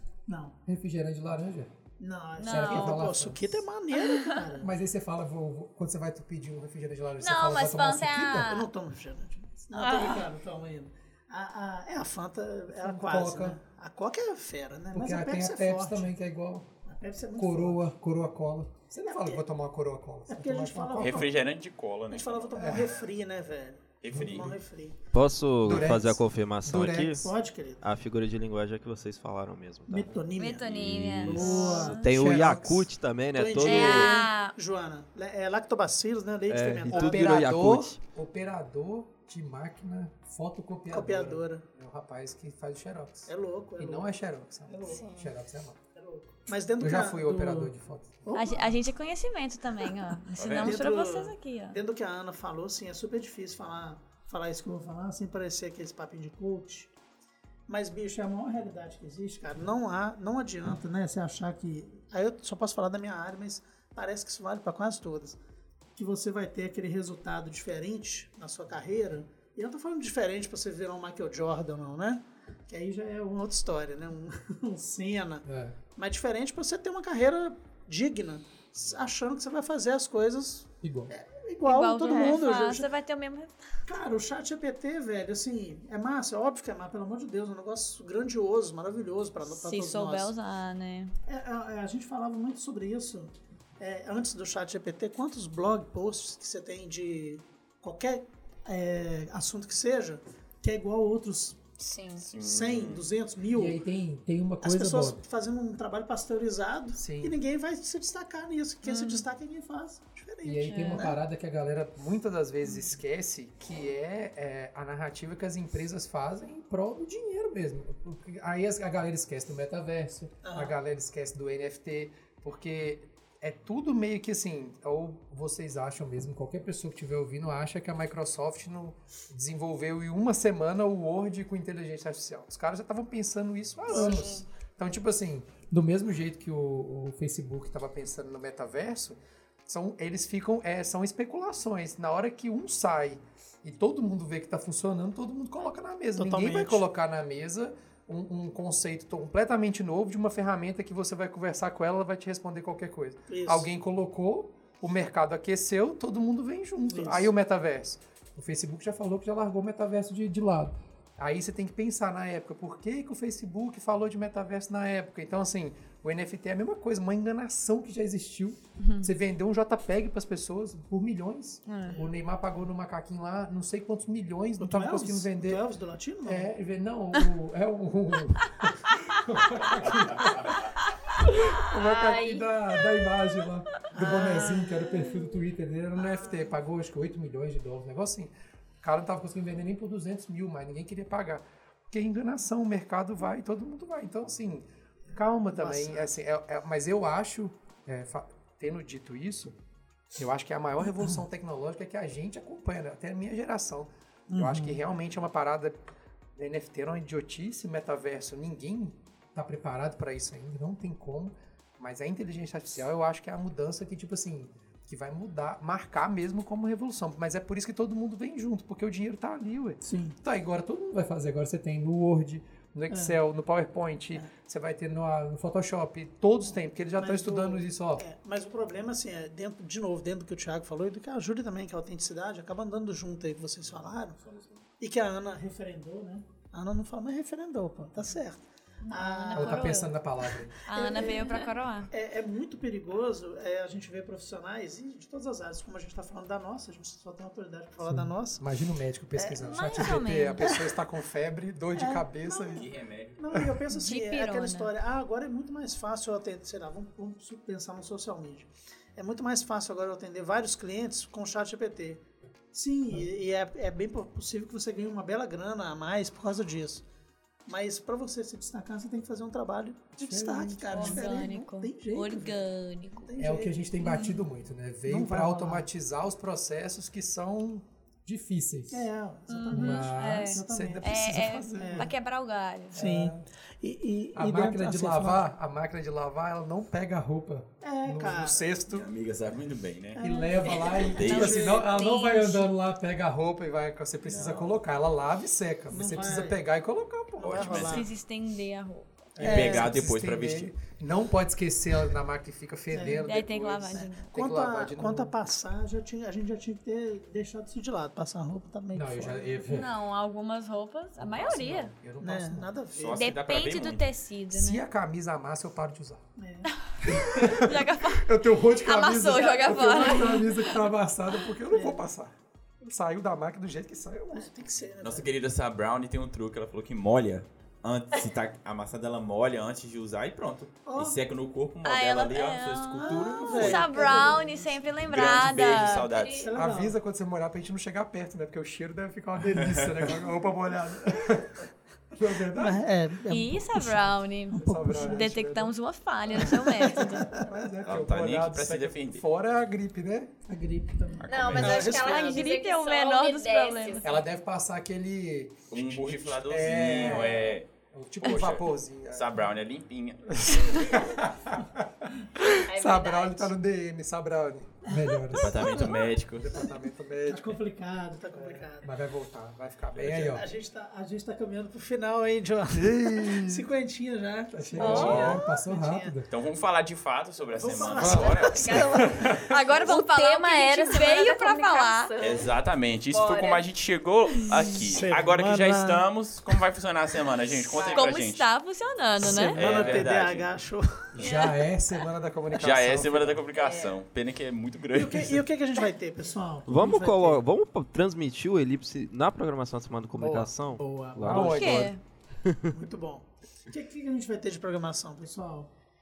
Não. Refrigerante de laranja. Não, é Será que suquita. eu falo Pô, assim? suquita é maneiro, cara. Mas aí você fala, vou- vou- quando você vai pedir um refrigerante de laranja, você Não, fala, mas vou tomar um Fanta é suquita? a- Eu não tomo refrigerante. Não, tô Ah. brincando, não tomo ainda. A, a- é a Fanta, é a Fanta, quase, Coca. né? A Coca é fera, né? Porque Mas a ela tem Pepsi a é Pepsi forte. também, que é igual A Pepsi é muito forte. coroa, coroa cola. Você não É fala que porque- vou tomar uma coroa cola. você é vai porque a tomar É. gente uma fala- cola. Refrigerante de cola, A né? gente falava tomar um refri, né, velho? Refri. Tomar um refri. Posso Durex. fazer a confirmação Durex. aqui? Pode, querido. Ah, tá. A figura de linguagem é que vocês falaram mesmo, tá? Metonímia. Metonímia. Boa. Tem o Xerox. Yakut também, né? Tô Todo... É indignado. a... Joana, le- é lactobacilos, né? Leite É, e fermentado. tudo virou Operador, Yakut. operador de máquina fotocopiadora. Copiadora. É o rapaz que faz o Xerox. É louco, é e louco. não é Xerox. É É louco. louco. Xerox é louco. Mas dentro Eu já do- fui do- operador de foto. A, ge- a gente é conhecimento também, ó. Ensinamos pra Dentro- vocês aqui, ó. Dentro do que a Ana falou, assim, é super difícil falar, falar isso que eu vou falar, sem parecer aqueles papinhos de coach. Mas, bicho, é a maior realidade que existe, cara. Não há, não adianta, né, você achar que... Aí eu só posso falar da minha área, mas parece que isso vale para quase todas. Que você vai ter aquele resultado diferente na sua carreira. E eu não tô falando diferente pra você virar um Michael Jordan, não, né? Que aí já é uma outra história, né? Um, um Senna. É. Mas diferente pra você ter uma carreira digna, achando que você vai fazer as coisas Igual. igual, Igual todo você mundo. fala, Eu- Você vai ter o mesmo... Cara, o chat GPT, velho, assim, é massa, é óbvio que é massa, pelo amor de Deus, é um negócio grandioso, maravilhoso para todos Se souber nós. usar, né? É, é, é, a gente falava muito sobre isso é, antes do chat GPT, quantos blog posts que você tem de qualquer é, assunto que seja, que é igual a outros Sim. 100, 200, mil. E aí tem, tem uma As coisa, pessoas Bob. fazendo um trabalho pasteurizado Sim. e ninguém vai se destacar nisso. Quem Uhum. se destaca é quem faz. Diferente. E aí tem uma né? parada que a galera muitas das vezes esquece, que é, é, a narrativa que as empresas fazem em prol do dinheiro mesmo. Porque Aí as- a galera esquece do metaverso, Aham. a galera esquece do NFT, porque é tudo meio que assim, ou vocês acham mesmo, qualquer pessoa que estiver ouvindo acha que a Microsoft não desenvolveu em uma semana o Word com inteligência artificial. Os caras já estavam pensando isso há anos. Então, tipo assim, do mesmo jeito que o, o Facebook estava pensando no metaverso, são, eles ficam, é, são especulações. Na hora que um sai e todo mundo vê que está funcionando, todo mundo coloca na mesa. Ninguém vai Totalmente. colocar na mesa um, um conceito to- completamente novo de uma ferramenta que você vai conversar com ela, ela vai te responder qualquer coisa. Isso. Alguém colocou, o mercado aqueceu, todo mundo vem junto. Isso. Aí o metaverso. O Facebook já falou que já largou o metaverso de, de lado. Aí você tem que pensar na época, por que, que o Facebook falou de metaverso na época? Então, assim, o NFT é a mesma coisa, uma enganação que já existiu. Uhum. Você vendeu um JPEG para as pessoas por milhões. É. O Neymar pagou no macaquinho lá não sei quantos milhões, não O estava Elvis? conseguindo vender. O Elvis do Latino? não? É, ele- não, o, é o. O, o macaquinho da, da imagem lá, do bonezinho, que era o perfil do Twitter dele, era no NFT, pagou acho que 8 milhões de dólares, um negócio assim. O cara não tava conseguindo vender nem por 200 mil, mas ninguém queria pagar. Porque é enganação, o mercado vai, todo mundo vai. Então, assim, calma também. assim, é- é- mas eu acho, é, fa- tendo dito isso, eu acho que é a maior revolução tecnológica que a gente acompanha, né? até a minha geração. Eu acho que realmente é uma parada né, NFT era uma idiotice, metaverso, ninguém tá preparado para isso ainda, não tem como. Mas a inteligência artificial, eu acho que é a mudança que, tipo assim, que vai mudar, marcar mesmo como revolução. Mas é por isso que todo mundo vem junto, porque o dinheiro tá ali, ué. Sim. Tá, agora todo mundo vai fazer. Agora você tem no Word, É. no Excel, no PowerPoint, você vai ter no, ah, no Photoshop, todos têm, porque eles já Mas estão estudando o- isso, ó. É, mas o problema, assim, é dentro, de novo, dentro do que o Thiago falou e do que a Júlia também, que é a autenticidade, acaba andando junto aí que um vocês falaram. E que a Ana referendou, né? A Ana não fala, mas referendou, pô, tá certo. Ah, Ela tá Coroa. pensando na palavra. A Ana veio pra coroar. É, é muito perigoso é, a gente ver profissionais e de todas as áreas, como a gente está falando da nossa, a gente só tem autoridade para falar da nossa. Imagina o médico pesquisando. É, Chat mais ou GPT, a menos. pessoa está com febre, dor de É, cabeça. não. e- Que remédio. Não, e eu penso assim, De é aquela pirona. história, ah, agora é muito mais fácil eu atender, sei lá, vamos, vamos pensar no social media. É muito mais fácil agora eu atender vários clientes com o chat GPT. Sim, e, e é, é bem po- possível que você ganhe uma bela grana a mais por causa disso. Mas para você se destacar, você tem que fazer um trabalho de destaque, cara. Diferente. Orgânico. Não tem jeito. velho. orgânico. Não tem É o jeito. que a gente tem batido muito, né? Veio Não vai para rolar. automatizar os processos que são difíceis. É, exatamente. Mas É. você ainda É, precisa é. fazer. Pra quebrar o galho. Sim. E, e, A e máquina dentro- de assim, lavar, a máquina de lavar, ela não pega a roupa É, no, cara. no cesto Minha amiga sabe muito bem, né? e leva lá e tipo Não, assim, não- ela não vai entendi. andando lá, pega a roupa e vai. Você precisa colocar. Ela lava e seca. Não Mas você vai. precisa pegar e colocar, pô. Não vai Ótimo, rolar. essa- Precisa estender a roupa. E É, pegar Precisa depois pra estender. vestir. Não pode esquecer ela na máquina que fica fedendo. É. E aí tem que depois. É. né? lavar de Tem novo. que Quanto, lavar a, de quanto a novo. passar, já tinha, a gente já tinha que ter deixado isso de lado. Passar roupa tá também. Não, eu já. Eu, Não, algumas roupas, a Nossa, não, maioria. Eu não Né? posso. não. Nada a Só ver. assim dá pra ver Depende do muito. tecido, Se né? a camisa amassa, eu paro de usar. É. Joga fora. Eu tenho um monte de camisa. Amassou, joga eu tenho um monte de fora. É. camisa que tá amassada porque eu não vou passar. Saiu da máquina do jeito que saiu, eu uso. Tem que ser, né? Nossa querida Sarah Brown tem um truque, ela falou que molha. Antes, se tá amassada, ela molha antes de usar e pronto. Ó. E seca no corpo, modela Ah, ela- ali, ó, é, sua escultura. ah, e velho. foi. Essa Brown, sempre lembrada. beijo, saudades. Isso é legal. Avisa quando você molhar pra gente não chegar perto, né? Porque o cheiro deve ficar uma delícia, né? Com a roupa molhada. Não é verdade? Mas É, é, Isso, a um Brown. Detectamos uma falha no seu método. Mas é, porque Ela o tá nem aqui molhado pra se seca- defender. Fora a gripe, né? a gripe também. Não, mas Não, eu acho que respeito. ela A quis dizer gripe que é o só menor dos umedece, problemas. assim. Ela deve passar aquele. Um borrifladorzinho, É. é. Tipo um Poxa. vaporzinho. né? Essa Brown é limpinha. É Sabraune verdade. tá no DM, Sabraune. Melhoras. tá Departamento médico. Tá Tratamento Tá médico. complicado, tá complicado. Mas vai voltar, vai ficar bem aí, ó. A gente, tá, a gente tá caminhando pro final, hein, John? Cinquentinha já. Tá chegando, passou rápido. Então vamos falar de fato sobre a semana falar. agora. tá Agora vamos O falar tema o que a era gente Semana veio da pra falar. Comunicação. Exatamente. Isso foi Bora. como a gente chegou aqui. Agora que já Semana. estamos, como vai funcionar a semana, gente? Conta aí pra Como gente. está funcionando, né? Semana É verdade. TDAH, show. Já é Semana da Comunicação. Já é semana da complicação. Pena que é muito E grande. o que, e o que que a gente vai ter, pessoal? Vamos, A gente vai colo- vamos p- transmitir o Elipse na programação da Semana da Comunicação? ter- Boa, Lá. Boa. Por quê? muito bom. O que, que que a gente vai ter de programação, pessoal?